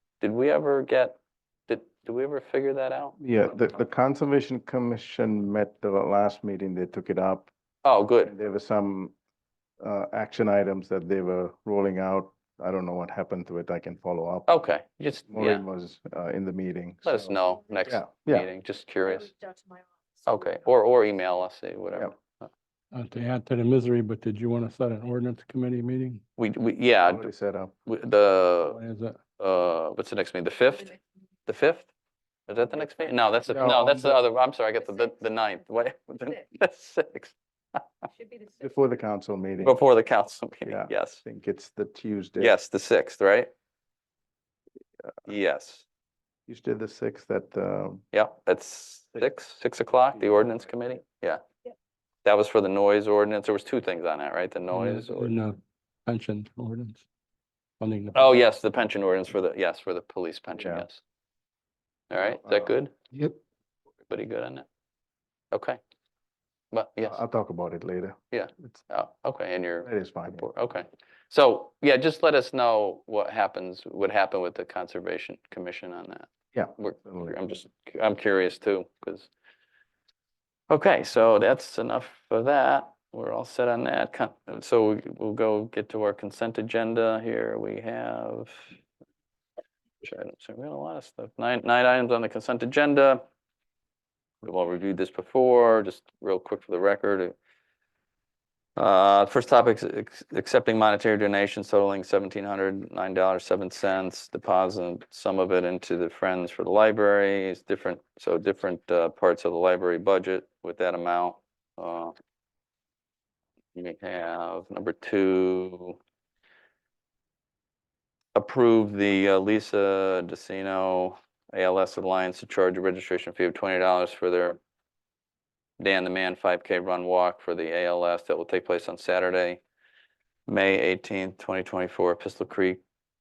Did we ever get, did, did we ever figure that out? Yeah, the, the Conservation Commission met the last meeting, they took it up. Oh, and good. There were some, uh, action items that they were rolling out. I don't know what happened to it, I can follow up. Oh, Okay, just, yeah, Maureen was, uh, in the meeting. let us so- know next Yeah, yeah, meeting, just I curious. reached out to my office. Okay, or, or email us, eh, whatever. Not to add to the misery, but did you want to set an ordinance committee meeting? We, we, yeah, already set uh, up. we- the, When is it? uh, what's the next meeting, the fifth? The fifth? Is that the next meeting? No, that's, the No, no, on that's the the- other, I'm sorry, I got the, The the- the sixth. ninth, what, the Sixth. the sixth, Should be the sixth. Before the council meeting, I before the council meeting, Yeah. yes. think it's the Tuesday. Yes, the sixth, right? Yes, Tuesday the sixth at, um, yep, that's six, six o'clock, the Yeah. ordinance committee, yeah. Yep. That was for the noise ordinance, there was two things on that, right, the In noise? the- or- in the pension ordinance. Funding the. Oh, yes, the pension ordinance for the, yes, for the police pension, Yeah. yes. All right, is uh, that good? yep. Everybody good on that? Okay. But, yes, I'll talk about it later. Yeah. It's- oh, okay, and your It is fine. report, okay. So, yeah, just let us know what happens, what happened with the Conservation Commission on that. Yeah, We're, certainly. I'm just, cu- I'm curious too, because. Okay, so that's enough for that. We're all set on that. Con- So we- we'll go get to our consent agenda here. We have. which items? So we got a lot of stuff. Nine, nine items on the consent agenda. We've all reviewed this before, just real quick for the record. Uh, first topic is ex- accepting monetary donations totaling seventeen hundred nine dollars seven cents. Deposit some of it into the Friends for the Library. It's different, so different uh, parts of the library budget with that amount. Uh, We have number two. Approve the uh, Lisa DeCino ALS Alliance to charge a registration fee of twenty dollars for their Dan the Man 5K Run Walk for the ALS that will take place on Saturday, May 18th, 2024, Pistol Creek